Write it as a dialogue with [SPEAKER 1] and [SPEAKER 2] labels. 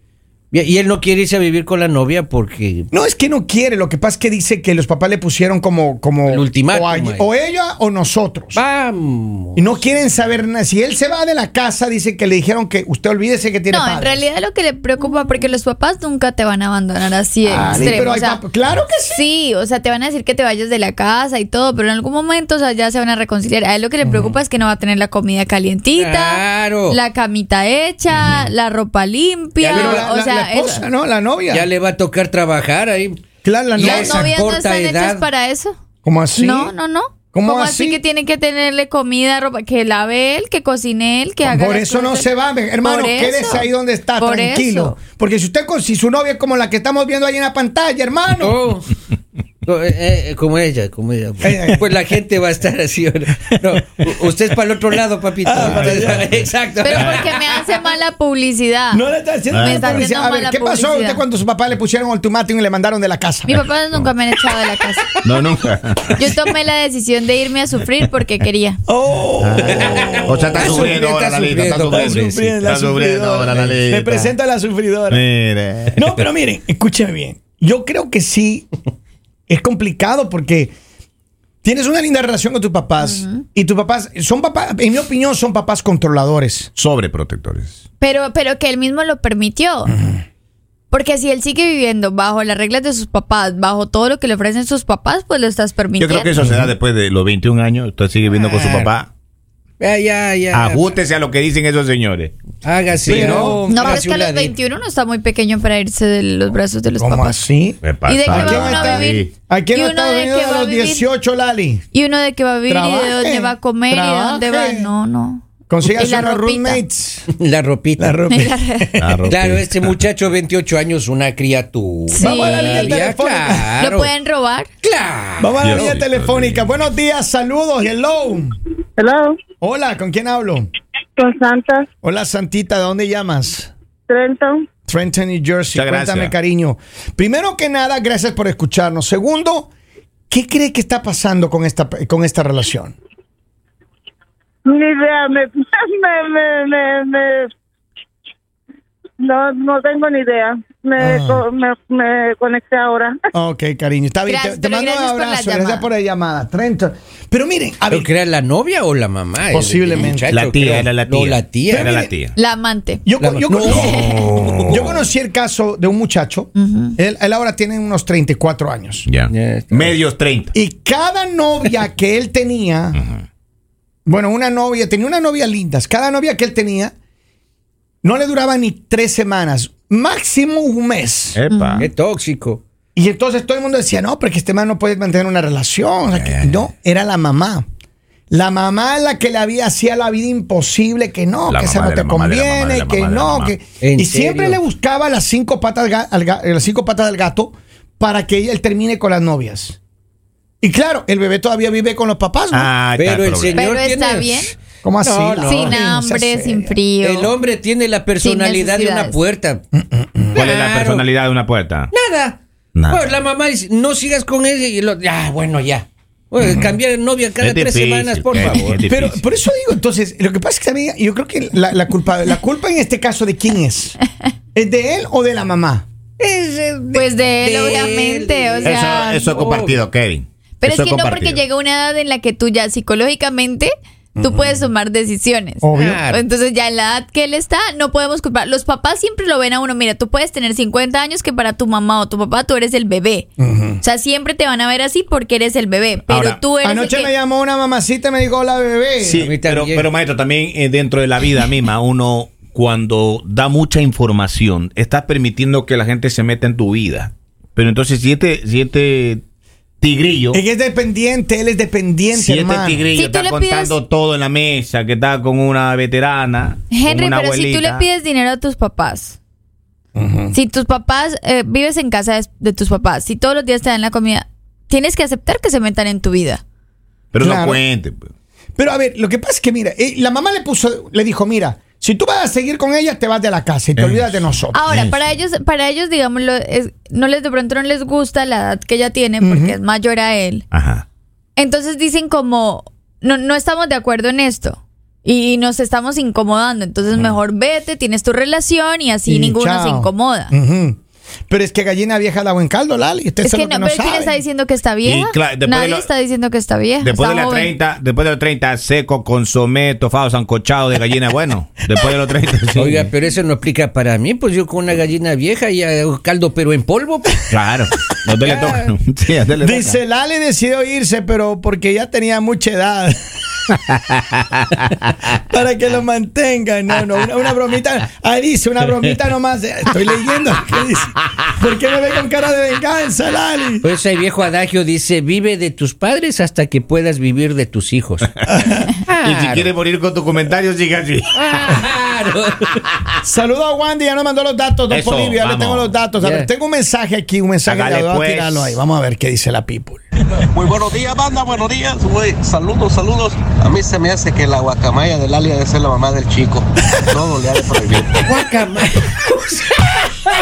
[SPEAKER 1] Bien, Y él no quiere irse a vivir con la novia porque.
[SPEAKER 2] No, es que no quiere. Lo que pasa es que dice que los papás le pusieron como... como
[SPEAKER 1] El ultimátum
[SPEAKER 2] O, a-
[SPEAKER 1] ahí.
[SPEAKER 2] o ella o nosotros.
[SPEAKER 1] Vamos.
[SPEAKER 2] Y no quieren saber nada. Si él se va de la casa, dice que le dijeron que usted olvídese que tiene
[SPEAKER 3] No, en
[SPEAKER 2] padres.
[SPEAKER 3] realidad lo que le preocupa, porque los papás nunca te van a abandonar así de
[SPEAKER 2] Ah, sí,
[SPEAKER 3] extremo,
[SPEAKER 2] pero
[SPEAKER 3] o
[SPEAKER 2] hay
[SPEAKER 3] sea,
[SPEAKER 2] pap- claro que sí.
[SPEAKER 3] Sí, o sea, te van a decir que te vayas de la casa y todo, pero en algún momento, o sea, ya se van a reconciliar. A él lo que le preocupa es que no va a tener la comida calientita,
[SPEAKER 1] Claro.
[SPEAKER 3] la camita hecha, la ropa limpia,
[SPEAKER 1] Ya le
[SPEAKER 2] Pero
[SPEAKER 1] va-
[SPEAKER 2] la,
[SPEAKER 3] o
[SPEAKER 2] la-
[SPEAKER 3] sea,
[SPEAKER 2] la esposa,
[SPEAKER 3] eso-
[SPEAKER 2] ¿no? La novia.
[SPEAKER 1] Ya le va a tocar trabajar ahí.
[SPEAKER 2] Claro, la
[SPEAKER 1] Y
[SPEAKER 2] novia.
[SPEAKER 1] a
[SPEAKER 3] las
[SPEAKER 1] esa
[SPEAKER 3] novias no
[SPEAKER 1] corta
[SPEAKER 3] están hechas
[SPEAKER 1] edad.
[SPEAKER 3] para eso.
[SPEAKER 2] ¿Cómo así?
[SPEAKER 3] No, no, no.
[SPEAKER 2] ¿Cómo así?
[SPEAKER 3] que tiene que tenerle comida, ropa, que lave él, que cocine él, que haga
[SPEAKER 2] Por
[SPEAKER 3] las
[SPEAKER 2] eso no
[SPEAKER 3] cosas?
[SPEAKER 2] se va, hermano,
[SPEAKER 3] Por eso.
[SPEAKER 2] quédese ahí donde está,
[SPEAKER 3] Por
[SPEAKER 2] tranquilo.
[SPEAKER 3] eso.
[SPEAKER 2] Porque si usted, con- si su novia es como la que estamos viendo ahí en la pantalla, hermano.
[SPEAKER 1] No. No, eh, eh, como ella, como ella.
[SPEAKER 2] Eh, eh.
[SPEAKER 1] Pues la gente va a estar así. No, U- usted es para el otro lado, papito. Usted- exacto.
[SPEAKER 3] Pero porque me hace mala publicidad.
[SPEAKER 2] No le está haciendo
[SPEAKER 4] Me
[SPEAKER 2] mala
[SPEAKER 3] Ah, está
[SPEAKER 2] publicidad.
[SPEAKER 3] haciendo
[SPEAKER 2] A ver,
[SPEAKER 3] mala
[SPEAKER 2] ¿qué pasó a
[SPEAKER 3] publicidad.
[SPEAKER 2] usted cuando su papá le pusieron ultimátum y le mandaron de la casa?
[SPEAKER 3] Mi papá nunca me han echado de la casa.
[SPEAKER 4] No, nunca.
[SPEAKER 3] Yo tomé la decisión de irme a sufrir porque quería.
[SPEAKER 2] Oh,
[SPEAKER 3] Ah,
[SPEAKER 4] O sea, está
[SPEAKER 1] Está
[SPEAKER 4] sufriendo
[SPEAKER 1] sufriendo,
[SPEAKER 4] ahora
[SPEAKER 1] está
[SPEAKER 4] la lista. Está
[SPEAKER 1] sufriendo,
[SPEAKER 4] sufriendo,
[SPEAKER 2] sufriendo,
[SPEAKER 4] está sufriendo ahora la lista.
[SPEAKER 2] Me presenta la sufridora.
[SPEAKER 4] Mire.
[SPEAKER 2] No, pero miren, escúcheme bien. Yo creo que sí es complicado porque tienes una linda relación con tus papás y tus papás son papás, en mi opinión, son papás controladores.
[SPEAKER 4] Sobreprotectores.
[SPEAKER 3] Pero, pero que él mismo lo permitió. Porque si él sigue viviendo bajo las reglas de sus papás, bajo todo lo que le ofrecen sus papás, pues lo estás
[SPEAKER 4] Yo
[SPEAKER 3] permitiendo.
[SPEAKER 4] creo que eso se da después de los 21 años. Usted sigue viviendo con su papá.
[SPEAKER 1] Ya, Ah, ya, ya.
[SPEAKER 4] Ajustese a lo que dicen esos señores.
[SPEAKER 1] Hágase.
[SPEAKER 4] Ah, Sí,
[SPEAKER 1] ¿no?
[SPEAKER 4] ¿no?
[SPEAKER 3] no, pero es que a los
[SPEAKER 2] Nacionalidad.
[SPEAKER 3] 21 no está muy pequeño para irse de los brazos de los
[SPEAKER 2] ¿Cómo
[SPEAKER 3] papás.
[SPEAKER 2] así?
[SPEAKER 3] ¿Y
[SPEAKER 2] ¿A
[SPEAKER 3] de qué va
[SPEAKER 2] quién
[SPEAKER 3] uno a
[SPEAKER 2] está?
[SPEAKER 3] vivir?
[SPEAKER 2] Aquí en
[SPEAKER 3] ¿Y uno
[SPEAKER 2] Estados
[SPEAKER 3] de
[SPEAKER 2] Unidos
[SPEAKER 3] qué
[SPEAKER 2] a
[SPEAKER 3] va
[SPEAKER 2] los
[SPEAKER 3] a vivir?
[SPEAKER 2] 18, Lali.
[SPEAKER 3] Y uno de que va a vivir y
[SPEAKER 2] Trabaje,
[SPEAKER 3] de dónde va a comer y de dónde va.
[SPEAKER 2] trabaje.
[SPEAKER 3] No, no. Y
[SPEAKER 2] Consígase
[SPEAKER 3] la
[SPEAKER 2] unos
[SPEAKER 3] ropita.
[SPEAKER 2] roommates.
[SPEAKER 1] La ropita.
[SPEAKER 2] La ropa.
[SPEAKER 4] Claro,
[SPEAKER 1] Claro,
[SPEAKER 4] ok.
[SPEAKER 1] este muchacho, 28 años, una criatura.
[SPEAKER 3] Sí. Vamos a la
[SPEAKER 1] Todavía,
[SPEAKER 3] línea
[SPEAKER 2] telefónica.
[SPEAKER 1] claro.
[SPEAKER 3] ¿Lo pueden robar?
[SPEAKER 1] Claro.
[SPEAKER 2] Vamos a la
[SPEAKER 4] Dios
[SPEAKER 2] vía
[SPEAKER 4] mío.
[SPEAKER 2] telefónica. Buenos días, saludos, hello.
[SPEAKER 5] Hello,
[SPEAKER 2] Hola, ¿con quién hablo?
[SPEAKER 5] con Santa,
[SPEAKER 2] Hola, Santita, ¿de dónde llamas?
[SPEAKER 5] Trenton.
[SPEAKER 2] Trenton, New Jersey.
[SPEAKER 4] Muchas gracias.
[SPEAKER 2] Cuéntame, cariño. Primero que nada, gracias por escucharnos. Segundo, ¿qué cree que está pasando con esta, con esta relación?
[SPEAKER 5] Ni idea, me, me, me, me, me- No, no tengo ni idea. Me,
[SPEAKER 2] Ah.
[SPEAKER 5] co- me, me conecté ahora.
[SPEAKER 2] Ok, cariño, está bien.
[SPEAKER 3] Gracias,
[SPEAKER 2] te, te
[SPEAKER 3] pero
[SPEAKER 2] mando un
[SPEAKER 3] gracias por la
[SPEAKER 2] abrazo.
[SPEAKER 3] llamada.
[SPEAKER 2] gracias por la llamada, Trenton. Pero miren, a ver,
[SPEAKER 1] ¿Pero que era la novia o la mamá? El-
[SPEAKER 2] Posiblemente.
[SPEAKER 1] el muchacho,
[SPEAKER 4] La tía,
[SPEAKER 1] creo.
[SPEAKER 4] era la tía.
[SPEAKER 1] No, la tía.
[SPEAKER 4] Era la tía.
[SPEAKER 3] La amante.
[SPEAKER 2] yo,
[SPEAKER 1] La-
[SPEAKER 2] yo-
[SPEAKER 1] no.
[SPEAKER 2] yo conocí el caso de un muchacho. él, él ahora tiene unos 34 años.
[SPEAKER 4] Ya.
[SPEAKER 1] Ya está.
[SPEAKER 4] Medios 30.
[SPEAKER 2] Y cada novia que él tenía, bueno, una novia, tenía unas novias lindas. Cada novia que él tenía no le duraba ni tres semanas, máximo un mes.
[SPEAKER 4] Epa.
[SPEAKER 1] Qué tóxico.
[SPEAKER 2] Y entonces todo el mundo decía, no, porque este man no puede mantener una relación. O sea, que- no, era la mamá. La mamá es la que le había hacía la vida imposible, que no,
[SPEAKER 4] La
[SPEAKER 2] que esa
[SPEAKER 4] mamá
[SPEAKER 2] no
[SPEAKER 4] de
[SPEAKER 2] te
[SPEAKER 4] la mamá de la mamá de
[SPEAKER 2] conviene,
[SPEAKER 4] la
[SPEAKER 2] que
[SPEAKER 4] mamá de la
[SPEAKER 2] no,
[SPEAKER 4] mamá.
[SPEAKER 2] que...
[SPEAKER 1] ¿En
[SPEAKER 2] Y siempre
[SPEAKER 1] serio?
[SPEAKER 2] le buscaba las cinco patas, ga- al ga- las cinco patas del gato para que ella él termine con las novias. Y claro, el bebé todavía vive con los papás, ¿no?
[SPEAKER 4] Ah, está
[SPEAKER 1] Pero el
[SPEAKER 4] problema.
[SPEAKER 1] señor
[SPEAKER 3] Pero está
[SPEAKER 1] tiene-
[SPEAKER 3] bien.
[SPEAKER 2] ¿Cómo así?
[SPEAKER 1] No, no.
[SPEAKER 3] sin
[SPEAKER 2] Ay,
[SPEAKER 3] hambre,
[SPEAKER 2] sea seria.
[SPEAKER 3] sin frío.
[SPEAKER 1] El hombre tiene la personalidad de una
[SPEAKER 3] necesidades.
[SPEAKER 1] puerta.
[SPEAKER 4] Mm. ¿Cuál es la
[SPEAKER 1] Claro.
[SPEAKER 4] personalidad de una puerta?
[SPEAKER 1] Nada.
[SPEAKER 4] Nada.
[SPEAKER 1] Bueno, la mamá dice, no sigas con él y lo, ah, bueno, ya. Bueno, cambiar de novia cada
[SPEAKER 4] Es
[SPEAKER 1] tres
[SPEAKER 4] difícil,
[SPEAKER 1] semanas, por
[SPEAKER 4] es
[SPEAKER 1] favor.
[SPEAKER 4] difícil.
[SPEAKER 2] Pero por eso digo, entonces, lo que pasa es que también yo creo que la, la culpa, la culpa en este caso de quién es. ¿Es de él o de la mamá?
[SPEAKER 3] Ah,
[SPEAKER 1] Es, eh, de-
[SPEAKER 3] Pues de él,
[SPEAKER 1] de
[SPEAKER 3] obviamente. O sea,
[SPEAKER 4] Eso, eso
[SPEAKER 1] no.
[SPEAKER 4] es compartido, Kevin.
[SPEAKER 3] pero es
[SPEAKER 4] Eso
[SPEAKER 3] que no, porque
[SPEAKER 4] compartido.
[SPEAKER 3] llega una edad en la que tú ya psicológicamente tú puedes tomar decisiones.
[SPEAKER 2] Obvio.
[SPEAKER 1] Claro.
[SPEAKER 3] Entonces ya en la edad que él está, no podemos culpar. Los papás siempre lo ven a uno. Mira, tú puedes tener 50 años que para tu mamá o tu papá tú eres el bebé. O sea, siempre te van a ver así porque eres el bebé. Pero
[SPEAKER 4] Ahora,
[SPEAKER 3] tú eres
[SPEAKER 2] Anoche
[SPEAKER 3] el
[SPEAKER 2] me
[SPEAKER 3] que-
[SPEAKER 2] llamó una mamacita y me dijo, hola bebé.
[SPEAKER 1] A
[SPEAKER 4] Sí,
[SPEAKER 1] mí
[SPEAKER 4] pero,
[SPEAKER 1] también.
[SPEAKER 4] pero maestro, también eh, dentro de la vida misma, uno cuando da mucha información, estás permitiendo que la gente se meta en tu vida. Pero entonces, si este, si este tigrillo,
[SPEAKER 2] Es que es dependiente, él es dependiente,
[SPEAKER 4] si este
[SPEAKER 2] hermano.
[SPEAKER 4] tigrillo
[SPEAKER 3] Si tú
[SPEAKER 4] está
[SPEAKER 3] le
[SPEAKER 4] contando
[SPEAKER 3] pides-
[SPEAKER 4] todo en la mesa, que está con una veterana,
[SPEAKER 3] Henry,
[SPEAKER 4] con una
[SPEAKER 3] pero si tú le
[SPEAKER 4] abuelita,
[SPEAKER 3] pides dinero a tus papás, si tus papás eh, vives en casa de, de tus papás, si todos los días te dan la comida, tienes que aceptar que se metan en tu vida.
[SPEAKER 4] pero
[SPEAKER 2] Claro.
[SPEAKER 4] no cuente. pues.
[SPEAKER 2] Pero a ver, lo que pasa es que mira, eh, la mamá le puso, le dijo, mira, si tú vas a seguir con ella, te vas de la casa y te olvidas de nosotros.
[SPEAKER 3] Ahora, para ellos, para ellos, digámoslo, es- no les de pronto no les gusta la edad que ella tiene porque es mayor a él.
[SPEAKER 4] Ajá.
[SPEAKER 3] Entonces dicen como no, no estamos de acuerdo en esto. Y nos estamos incomodando. Entonces mejor vete, tienes tu relación y así
[SPEAKER 2] Y
[SPEAKER 3] ninguno se
[SPEAKER 2] chao.
[SPEAKER 3] incomoda.
[SPEAKER 2] Ujú. Pero es que gallina vieja da buen caldo, Lali. Usted
[SPEAKER 3] Ah. Es
[SPEAKER 2] es lo
[SPEAKER 3] que no,
[SPEAKER 2] que no,
[SPEAKER 3] pero ¿quién
[SPEAKER 2] sabe.
[SPEAKER 3] está diciendo que está vieja?
[SPEAKER 4] cla- después de
[SPEAKER 3] Nadie
[SPEAKER 4] la-
[SPEAKER 3] está diciendo que está vieja.
[SPEAKER 4] Después de
[SPEAKER 3] está
[SPEAKER 4] los
[SPEAKER 3] joven.
[SPEAKER 4] 30, después de los 30, seco, consomé, tofado, sancochado de gallina, bueno, después de los 30, sí.
[SPEAKER 1] pues, Oiga, pero eso no aplica para mí, pues yo con una gallina vieja y hago caldo pero en polvo. pues.
[SPEAKER 4] Claro, no te le toca. Sí, no te le toca.
[SPEAKER 2] Dice, Lali decidió irse, pero porque ya tenía mucha edad. Para que lo mantengan. No, no, una, una bromita. Ahí dice, una bromita nomás. Estoy leyendo. ¿Qué dice? ¿Por qué me ve con cara de venganza, Lali?
[SPEAKER 1] Por eso el Pues viejo adagio dice, vive de tus padres hasta que puedas vivir de tus hijos.
[SPEAKER 4] Y
[SPEAKER 1] "Ah".
[SPEAKER 4] si quieres morir con tu comentario, sigue así.
[SPEAKER 1] Claro.
[SPEAKER 2] Saludo a Wandy, ya no mandó los datos, don
[SPEAKER 4] Eso,
[SPEAKER 2] Polivio, ya le
[SPEAKER 4] vamos.
[SPEAKER 2] tengo los datos. A
[SPEAKER 1] Yeah.
[SPEAKER 2] ver, tengo un mensaje aquí, un mensaje
[SPEAKER 4] Hágale,
[SPEAKER 2] de voy a
[SPEAKER 4] pues.
[SPEAKER 2] tirarlo ahí. Vamos a ver qué dice la people.
[SPEAKER 6] Muy buenos días, banda, buenos días, güey. Saludos, saludos. A mí se me hace que la guacamaya del Ali ha de ser la mamá del chico. Todo le ha de prohibir.
[SPEAKER 1] Guacamaya.